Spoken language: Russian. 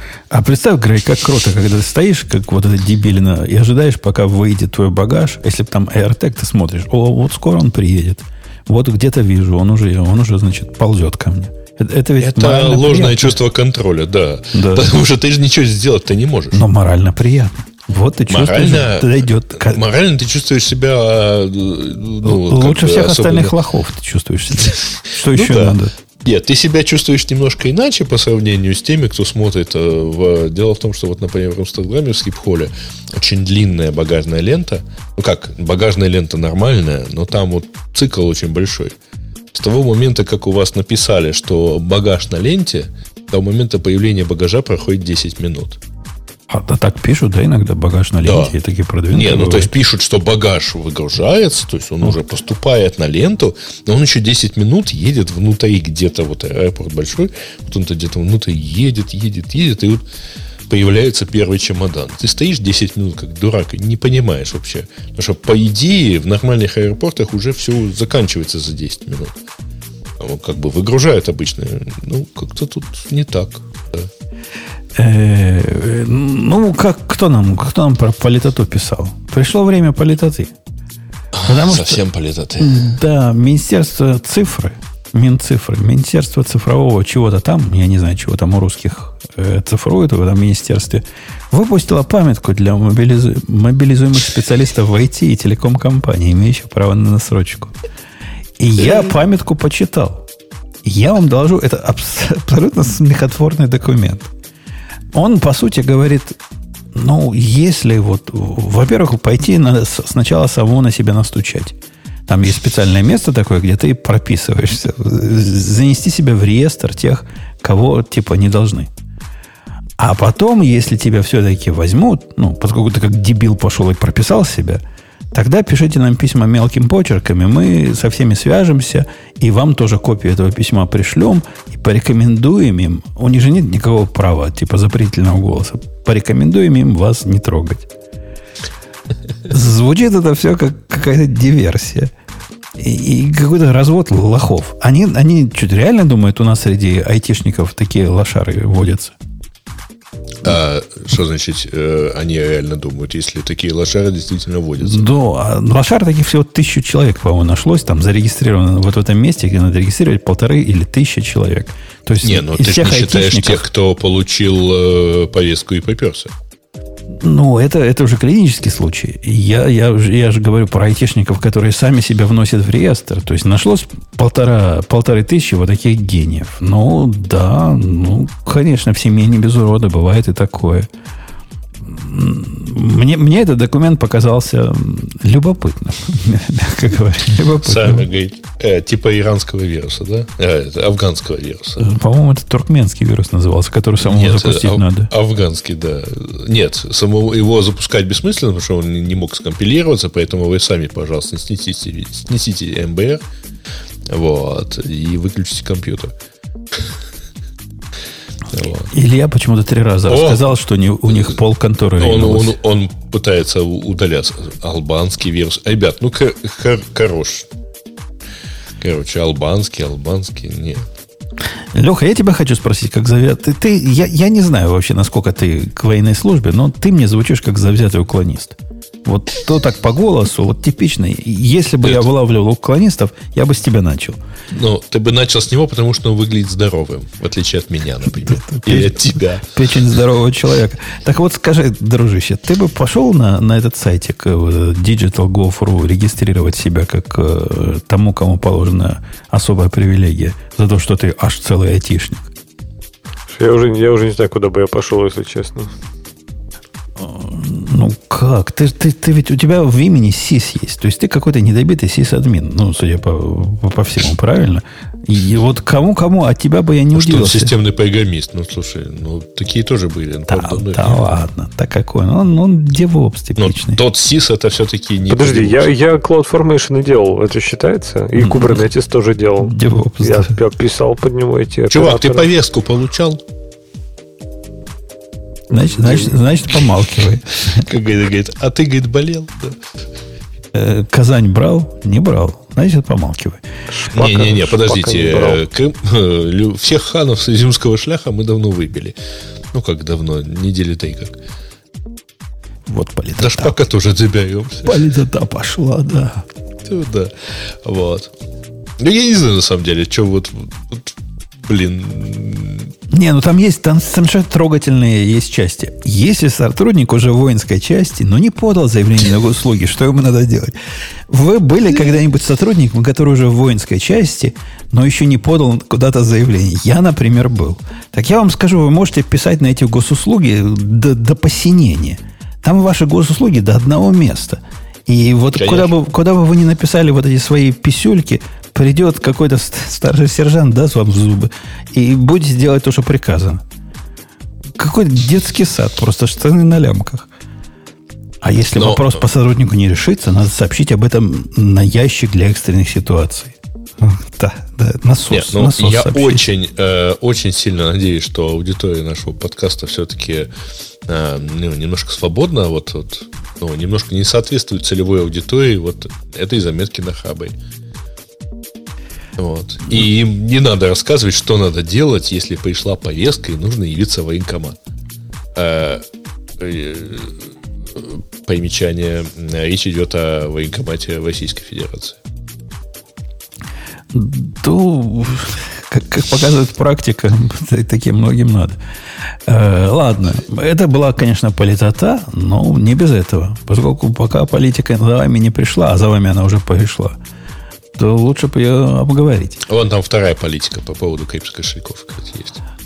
А представь, Грей, как круто, когда ты стоишь, как вот эта дебилина, и ожидаешь, пока выйдет твой багаж. Если бы там AirTag, ты смотришь, о, вот скоро он приедет. Вот где-то вижу, он уже, он уже, значит, ползет ко мне. Это, это ведь это ложное приятно. чувство контроля, да. да. Потому что ты же ничего сделать-то не можешь. Но морально приятно. Вот ты чувствуешь, морально, дойдет. Морально ты чувствуешь себя... А, ну, Лучше всех остальных лохов ты чувствуешь себя. Что еще ну надо? Нет, ты себя чувствуешь немножко иначе по сравнению с теми, кто смотрит. Э, в... Дело в том, что вот, например, в Инстаграме в скипхоле очень длинная багажная лента. Ну как, багажная лента нормальная, но там вот цикл очень большой. С того момента, как у вас написали, что багаж на ленте, до момента появления багажа проходит 10 минут. А, а так пишут, да, иногда багаж на ленте Да. и такие продвинутые. Не, ну то бывают. есть пишут, что багаж выгружается, то есть он уже поступает на ленту, но он еще 10 минут едет внутри где-то, вот аэропорт большой, вот он-то где-то внутри едет, едет, едет, и вот появляется первый чемодан. Ты стоишь 10 минут как дурак и не понимаешь вообще. Потому что, по идее, в нормальных аэропортах уже все заканчивается за 10 минут. А как бы выгружают обычно. Ну, как-то тут не так. да. Э, ну, как, кто нам, кто нам про политоту писал? Пришло время политоты. Потому что, Совсем полетаты. да, Министерство цифры, Минцифры, Министерство цифрового чего-то там, я не знаю, чего там у русских э, цифрует в этом министерстве, выпустило памятку для мобилизу- мобилизуемых специалистов в IT и телеком-компании, имеющих право на насрочку. И я памятку почитал. Я вам доложу, это абс- абсолютно смехотворный документ. Он, по сути, говорит, ну, если вот, во-первых, пойти надо сначала самому на себя настучать. Там есть специальное место такое, где ты прописываешься. Занести себя в реестр тех, кого, типа, не должны. А потом, если тебя все-таки возьмут, ну, поскольку ты как дебил пошел и прописал себя, тогда пишите нам письма мелким почерками, мы со всеми свяжемся, и вам тоже копию этого письма пришлем, и порекомендуем им, у них же нет никакого права, типа, запретительного голоса, порекомендуем им вас не трогать. Звучит это все как какая-то диверсия. И, и какой-то развод лохов. Они, они что реально думают, у нас среди айтишников такие лошары водятся? А что значит, э, они реально думают, если такие лошары действительно водятся? Да, а лошар таких всего тысячу человек, по-моему, нашлось, там зарегистрировано вот в этом месте, где надо регистрировать полторы или тысяча человек. То есть Не, ну из ты же всех не считаешь айтишников- тех, кто получил э, повестку и поперся. Ну, это, это уже клинический случай. Я, я, я же говорю про айтишников, которые сами себя вносят в реестр. То есть нашлось полтора, полторы тысячи вот таких гениев. Ну, да, ну, конечно, в семье не без урода бывает и такое. Мне, мне этот документ показался любопытным, мягко говоря. Любопытным. Сами, говорит, э, типа иранского вируса, да? Э, афганского вируса. По-моему, это туркменский вирус назывался, который самому Нет, запустить надо. афганский, да. Нет, самого его запускать бессмысленно, потому что он не мог скомпилироваться, поэтому вы сами, пожалуйста, снесите, снесите МБР, вот, и выключите компьютер. Вот. Илья почему-то три раза О! рассказал, что не- у них пол конторы Он, он, он пытается удаляться. Албанский вирус. Ребят, ну ко- хор- хорош. Короче, албанский, албанский, нет. Леха, я тебя хочу спросить, как завят... Ты, ты, я, я не знаю вообще, насколько ты к военной службе, но ты мне звучишь как завзятый уклонист. Вот то так по голосу, вот типичный. Если бы я Нет. вылавливал уклонистов, я бы с тебя начал. Ну, ты бы начал с него, потому что он выглядит здоровым, в отличие от меня, например. Или от тебя. Печень здорового человека. Так вот скажи, дружище, ты бы пошел на, на этот сайтик э, digital.gov.ru регистрировать себя как э, тому, кому положена особая привилегия за то, что ты аж целый айтишник? Я уже, я уже не знаю, куда бы я пошел, если честно. Ну как? Ты, ты, ты ведь у тебя в имени СИС есть. То есть ты какой-то недобитый СИС-админ. Ну, судя по, по, по всему, правильно? И вот кому-кому, от тебя бы я не Ну, что он системный программист. Ну, слушай, ну, такие тоже были. Ну, Да, правда, ну, да ладно, так какой? он? Он, он девопс Но типичный. тот сис это все-таки не Подожди, я, я CloudFormation и делал, это считается? И Kubernetes тоже делал. Девопс, Я, да. я писал под него эти Чувак, ты операторы. повестку получал? Значит, значит, значит, помалкивай. Как говорит, говорит, а ты, говорит, болел? Да. Э, Казань брал? Не брал. Значит, помалкивай. Не-не-не, подождите. не брал. э, Крым- э, всех ханов с изюмского шляха мы давно выбили. Ну, как давно? Недели три как. Вот политота. шпака тоже доберемся. Политота пошла, да. Ну, Да. Вот. Ну, я не знаю, на самом деле, что вот, вот, блин, Не, ну там есть там совершенно трогательные есть части. Если сотрудник уже в воинской части, но не подал заявление на услуги, что ему надо делать? Вы были когда-нибудь сотрудником, который уже в воинской части, но еще не подал куда-то заявление? Я, например, был. Так я вам скажу, вы можете писать на эти госуслуги до, до посинения. Там ваши госуслуги до одного места. И вот Конечно. куда бы, куда бы вы ни написали вот эти свои писюльки, придет какой-то ст- старший сержант, даст вам зубы, и будете делать то, что приказано. какой детский сад, просто штаны на лямках. А если Но... вопрос по сотруднику не решится, надо сообщить об этом на ящик для экстренных ситуаций. Да, да, насос. Нет, ну, насос я очень, э, очень сильно надеюсь, что аудитория нашего подкаста все-таки э, ну, немножко свободна, вот, вот, ну, немножко не соответствует целевой аудитории вот этой заметки на хабе. Вот. И им не надо рассказывать, что надо делать, если пришла повестка и нужно явиться в военкомат. Э, э, примечание. Речь идет о военкомате Российской Федерации. То, как, как показывает практика, таким многим надо. Э, ладно, это была, конечно, политота, но не без этого. Поскольку пока политика за вами не пришла, а за вами она уже пришла, то лучше бы ее обговорить. Вон там вторая политика по поводу крипто-кошельков, кстати, есть.